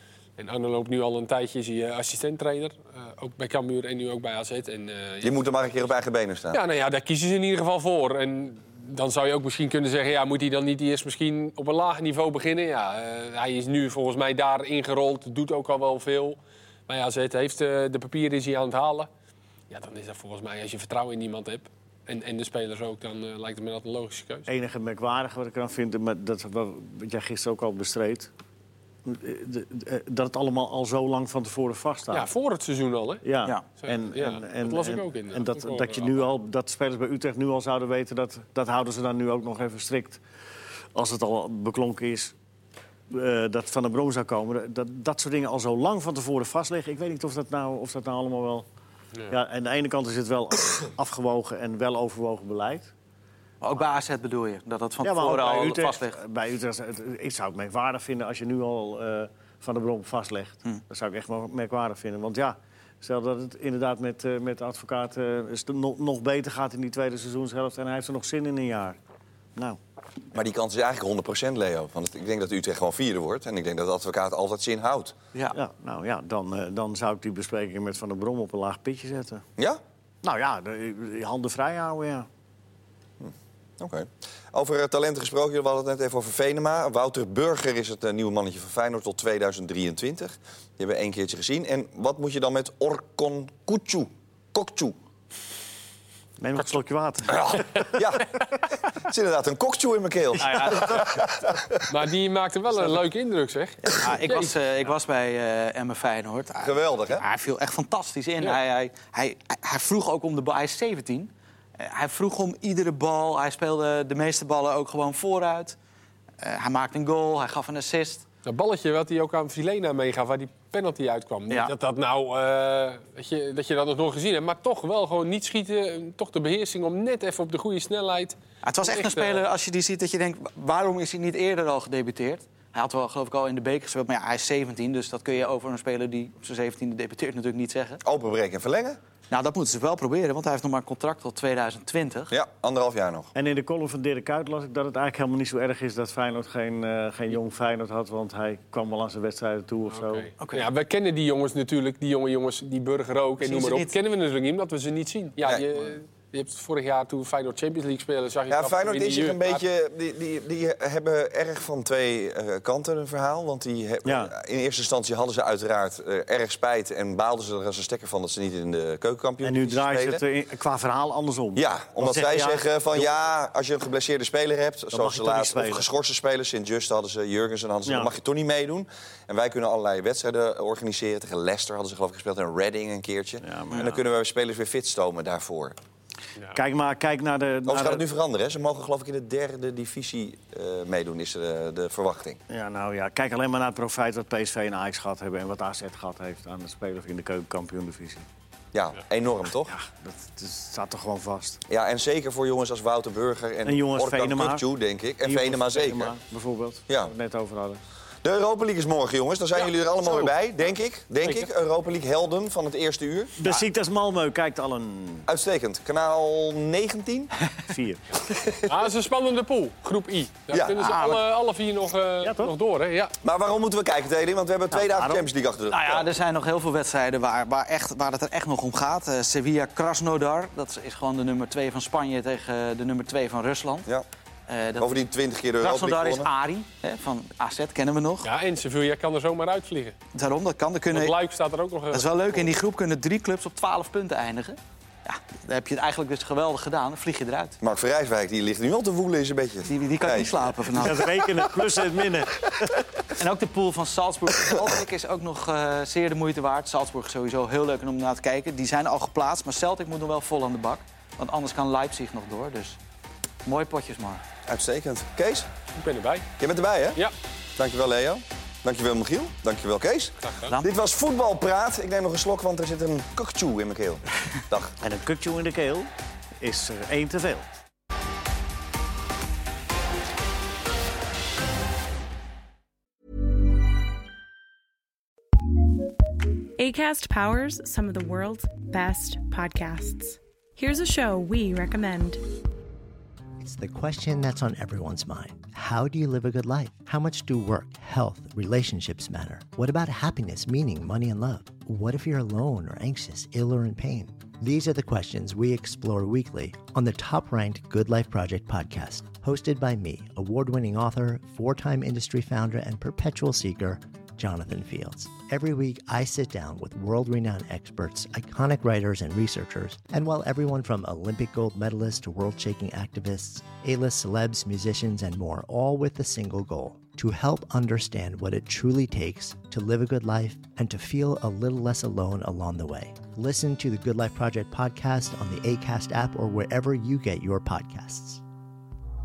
En Arne loopt nu al een tijdje, is hij eh, assistent-trainer. Eh, ook bij Cambuur en nu ook bij AZ. En, eh, Je moet er maar een keer op eigen benen staan. ja, nou ja, daar kiezen ze in ieder geval voor. En dan zou je ook misschien kunnen zeggen... Ja, moet hij dan niet eerst misschien op een lager niveau beginnen? Ja, eh, hij is nu volgens mij daar ingerold. Doet ook al wel veel. Bij AZ heeft eh, de papieren is hij aan het halen. Ja, dan is dat volgens mij... Als je vertrouwen in iemand hebt... En, en de spelers ook, dan eh, lijkt het me dat een logische keuze. Het enige merkwaardige wat ik eraan vind, maar dat wat jij gisteren ook al bestreed, eh, de- de- eh, dat het allemaal al zo lang van tevoren vaststaat. Ja, voor het seizoen al, hè? Ja, Ja. En, Ja, en, en, dat las ik en- ook in. eh, En dat, Dat ook dat, je wel. nu al, dat spelers bij Utrecht nu al zouden weten, dat, dat houden ze dan nu ook nog even strikt. Als het al beklonken is eh, dat Van der Brom zou komen. Dat, dat soort dingen al zo lang van tevoren vast liggen. Ik weet niet of dat nou, of dat nou allemaal wel... Ja. aan de ene kant is het wel afgewogen en wel overwogen beleid. Maar ook bij AZ bedoel je, dat dat van Ja, maar ook tevoren bij al Utrecht, vast ligt. Bij Utrecht, het- ik zou het merkwaardig vinden als je nu al eh, Van de Brom vastlegt. Dat zou ik echt wel merkwaardig vinden. Want ja, stel dat het inderdaad met, eh, met de advocaat eh, is het nog, nog beter gaat in die tweede seizoenshelft... en hij heeft er nog zin in een jaar. Nou, Maar die kans is eigenlijk 100% Leo. Want ik denk dat Utrecht gewoon vierde wordt. En ik denk dat de advocaat altijd zin houdt. Ja. ja, nou ja, dan, eh, dan zou ik die bespreking met Van der Brom op een laag pitje zetten. Ja? Nou ja, de- je handen vrij houden, ja. Oké. Over eh, talenten gesproken, jullie hadden het net even over Venema. Wouter Burger is het eh, nieuwe mannetje van Feyenoord tot 2023. Die hebben we één keertje gezien. En wat moet je dan met Orkon Kutsu? Kokchu. Neem nog een slokje water. Ja, Ah, ja. het is inderdaad een kokchu in mijn keel. Maar die maakte wel een leuke indruk, zeg. Ja, ik, was, eh, ik was bij eh Emma Feyenoord. Hij- Geweldig, hè? Hij viel echt fantastisch in. Ja. Hij, hij, hij, hij vroeg ook om de bal. Hij is 17. Eh, Hij vroeg om iedere bal. Hij speelde de meeste ballen ook gewoon vooruit. Eh, hij maakte een goal. Hij gaf een assist. Dat balletje wat hij ook aan Vilena meegaf, waar die penalty uitkwam. Niet Ja. Dat dat nou, eh, dat, je, dat je dat nog nooit gezien hebt. Maar toch wel gewoon niet schieten. Toch de beheersing om net even op de goede snelheid. Ah, Het was echt een eh, speler, als je die ziet, dat je denkt... wa- waarom is hij niet eerder al gedebuteerd? Hij had wel, geloof ik, al in de beker gespeeld. Maar ja, hij is 17, dus dat kun je over een speler die op zijn 17e debuteert natuurlijk niet zeggen. Openbreken en verlengen? Nou, dat moeten ze wel proberen, want hij heeft nog maar een contract tot 2020. Ja, anderhalf jaar nog. En in de column van Dirk Kuyt las ik dat het eigenlijk helemaal niet zo erg is... dat Feyenoord geen, eh, geen jong Feyenoord had, want hij kwam wel aan zijn wedstrijden toe of zo. Oké. Ja, we kennen die jongens natuurlijk, die jonge jongens, die burger ook en Zien noem maar ze op. niet. Kennen we natuurlijk niet, omdat we ze niet zien. Ja, Nee. je, je hebt vorig jaar toen Feyenoord Champions League spelen, zag je Ja, dat Feyenoord in de is zich een jeugd. beetje... Die, die, die hebben erg van twee eh, kanten een verhaal. Want die hebben- Ja. in eerste instantie hadden ze uiteraard eh, erg spijt... en baalden ze er als een stekker van dat ze niet in de keukenkampioen En nu draaien ze het eh, qua verhaal andersom. Ja, omdat zegt wij hij zeggen van joh, ja, als je een geblesseerde speler hebt... mag zoals je de toch niet laatste of spelen. geschorste spelers... Sint-Just hadden ze, Jurgensen hadden ze... Ja. dan mag je toch niet meedoen. En wij kunnen allerlei wedstrijden organiseren. Tegen Leicester hadden ze geloof ik gespeeld en Reading een keertje. Ja, maar en dan ja. kunnen we spelers weer fit stomen daarvoor. Kijk maar, kijk naar de... Overigens Naar gaat het de- nu veranderen. Hè? Ze mogen geloof ik in de derde divisie eh, meedoen, is de, de verwachting. Ja, nou ja, kijk alleen maar naar het profijt wat PSV en Ajax gehad hebben... en wat AZ gehad heeft aan de spelers in de keukenkampioen-divisie. Ja, enorm toch? Ja, dat, dat staat toch gewoon vast. Ja, en zeker voor jongens als Wouter Burger en, En jongens Orkan Venema. Kutju, denk ik. En Jongens, Venema zeker. bijvoorbeeld, Ja. waar we het net over hadden. De Europa League is morgen, jongens. Dan zijn jullie er allemaal zo. weer bij, denk ik. Denk ik. Europa League helden van het eerste uur. De ziektes Malmö kijkt al een Uitstekend. Kanaal 19. vier. Ah, het is een spannende pool, groep I. Daar Ja. kunnen ze Ah, alle, alle vier nog, eh, Ja, toch? nog door, hè? Ja. Maar waarom moeten we kijken, Teddy? Want we hebben twee dagen waarom? Champions League achter de rug. Nou ja, er zijn nog heel veel wedstrijden waar, waar, echt, waar het er echt nog om gaat. Eh, Sevilla Krasnodar, dat is gewoon de nummer 2 van Spanje tegen eh, de nummer 2 van Rusland. Ja. Eh, dat- Bovendien 20 keer de Europa Krasnodar League is gewonnen. Ari, hè, van AZ kennen we nog. ja, en Sevilla kan er zomaar uitvliegen. Daarom, dat kan. Er kunnen, Want Luik staat er ook nog. eh, dat is wel leuk, in die groep kunnen drie clubs op 12 punten eindigen. Ja, dan heb je het eigenlijk dus geweldig gedaan. Dan vlieg je eruit. Mark van Rijswijk, die ligt nu al te woelen is een beetje. Die, die kan Kijk. niet slapen vanavond. Het rekenen, plus en minnen. En ook de pool van Salzburg op het ogenblik is ook nog eh, zeer de moeite waard. Salzburg is sowieso heel leuk om naar te kijken. Die zijn al geplaatst, maar Celtic moet nog wel vol aan de bak. Want anders kan Leipzig nog door. Dus mooi potjes, maar. Uitstekend. Kees, Ik ben erbij. jij bent erbij, hè? Ja. Dankjewel, Leo. Dankjewel, Michiel. Dankjewel, Kees. gedaan. Dit was Voetbalpraat. Ik neem nog een slok, want er zit een kakchoe in mijn keel. Dag. En een kutjoe in de keel is er één te veel. ACAST powers some of the world's best podcasts. Here's a show we recommend. It's the question that's on everyone's mind. How do you live a good life? How much do work, health, relationships matter? What about happiness, meaning, money, and love? What if you're alone or anxious, ill, or in pain? These are the questions we explore weekly on the top ranked Good Life Project podcast, hosted by me, award winning author, four time industry founder, and perpetual seeker. Jonathan Fields. Every week, I sit down with world renowned experts, iconic writers, and researchers, and while everyone from Olympic gold medalists to world shaking activists, A list celebs, musicians, and more, all with a single goal to help understand what it truly takes to live a good life and to feel a little less alone along the way. Listen to the Good Life Project podcast on the ACAST app or wherever you get your podcasts.